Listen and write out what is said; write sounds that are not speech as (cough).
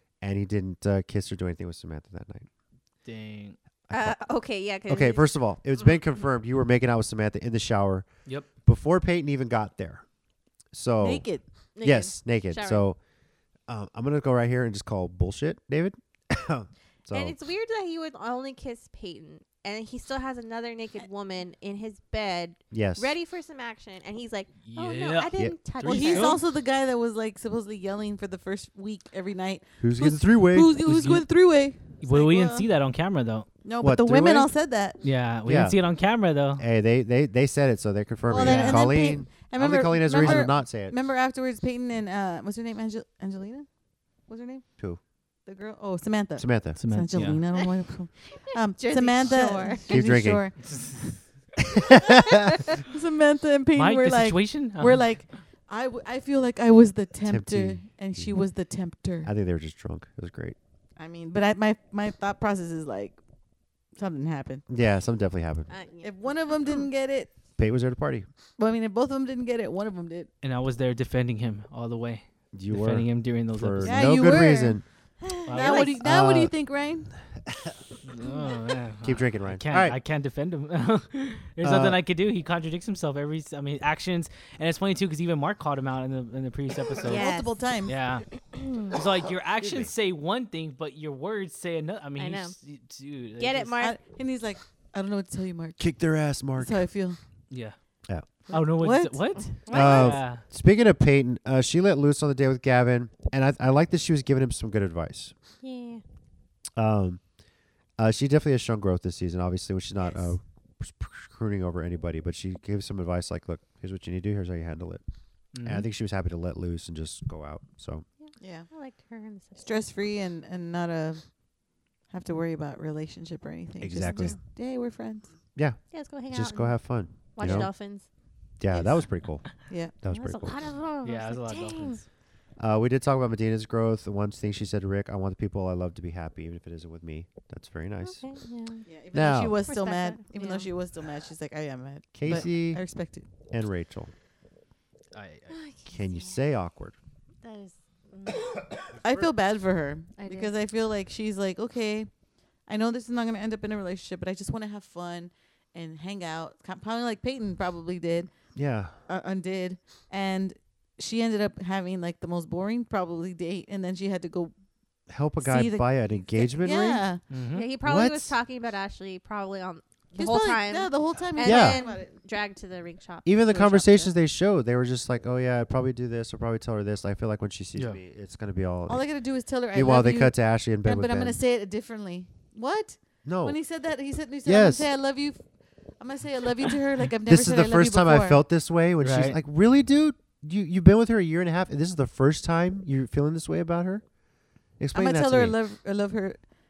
and he didn't uh, kiss or do anything with Samantha that night. Dang. Uh, okay, yeah. 'cause Okay, it- first of all, it's (laughs) been confirmed you were making out with Samantha in the shower Yep. before Peyton even got there. So naked. naked. Yes, naked. Shower. So um, I'm gonna go right here and just call bullshit, David. (coughs) so And it's weird that he would only kiss Peyton, and he still has another naked woman in his bed, yes, ready for some action, and he's like, "Oh no, Yeah. I didn't touch Well, her." Well, he's (laughs) (laughs) he's also the guy that was like supposedly yelling for the first week every night. Who's who's- getting three way? Who's, who's you- going three way? Well, like, we didn't well- see that on camera though. No, What, but the three-way? women all said that. Yeah, we Yeah. didn't see it on camera though. Hey, they they they said it, so they're confirming. Well, it. then- and then Colleen, Peyton- I I don't remember- think Colleen has a reason to remember- not say it. Remember afterwards, Peyton and uh, what's her name? Angel- Angelina? What's her name? Who? The girl. Oh, Samantha. Samantha. Samantha, yeah. Angelina. I don't (laughs) want to. Um, Jersey Samantha. Shore. Jersey Keep drinking. Shore. (laughs) Uh, Samantha and Peyton Mike, were the like, situation. Uh, we're like, I, w- I feel like I was the tempter Temptee. and she was the tempter. I think they were just drunk. It was great. I mean, but I, my my thought process is like, something happened. Yeah, something definitely happened. Uh, yeah. If one of them didn't get it, Peyton was there to party. well, I mean, if both of them didn't get it, one of them did. and I was there defending him all the way, You defending were him during those for (laughs) episodes. Yeah, no you good were. reason. I now, was. what do you, now what do you Uh, think, Ryan? Oh, man. Keep drinking, I Ryan. can't. All right. I can't defend him. (laughs) There's Uh, nothing I could do. He contradicts himself every. s- I mean, actions, and it's funny too because even Mark called him out in the in the previous episode. Yeah. Multiple times. Yeah. it's like your actions say one thing, but your words say another. I mean, I you know. s- you- dude. I Get it, just- Mark? I- and he's like, I don't know what to tell you, Mark. Kick their ass, Mark. That's how I feel. Yeah. Yeah. Oh no! What's What? what? Uh, Yeah. Speaking of Peyton, uh, she let loose on the day with Gavin, and I, I like that she was giving him some good advice. Yeah. Um, uh, she definitely has shown growth this season. Obviously, when she's not uh, crooning over anybody, but she gives some advice like, "Look, here's what you need to do. Here's how you handle it." Mm-hmm. And I think she was happy to let loose and just go out. So Yeah. I liked her in the Stress free and and not a have to worry about relationship or anything. Just- Exactly. Just, hey, we're friends. yeah, Yeah, let's go hang out. just go and have fun. Watch you know? dolphins. Yeah, that was pretty cool. Yeah. That was There's pretty cool. a lot of them. Yeah, I there's a lot like, of "Dang." dolphins. Uh, we did talk about Medina's growth. The One thing she said to Rick, "I want the people I love to be happy, even if it isn't with me." That's very nice. Okay, yeah. Yeah. though Even though she she Now- was still still mad- mad, even yeah. though she was still mad, she's like, I am mad. But Casey I respect it. and Rachel, I, I, Oh, can you say awkward? That is. I feel bad for her I do. because I feel like she's like, okay, I know this is not going to end up in a relationship, but I just want to have fun and hang out. Ki- Probably like Peyton probably did, Yeah, uh, undid, and she ended up having like the most boring probably date, and then she had to go help a See guy the- buy an engagement ring. yeah. Mhm. Mm-hmm. Yeah, he probably What? was talking about Ashley probably on He the was whole probably- time. Yeah, the whole time. he and was Yeah. talking about then it. dragged to the ring shop. even the to shop there. conversations they showed, they were just like, "Oh yeah, I'd probably do this. I'll probably tell her this." I feel like when she sees Yeah. me, it's gonna be all. All I gotta do is tell her. I Meanwhile, love they you, cut to Ashley and but Ben. I'm with Ben. gonna say it differently. What? no, When he said that, he said, he said Oh. Yes. "I'm gonna say I love you." I'm gonna say I love you to her like (laughs) I've never. this is said the I love you first time I before." felt this way. When she's Right. like, "Really, dude? You you've been with her a year and a half, and this is the first time you're feeling this way about her?" I'm Explain gonna that tell to her I me. love I love her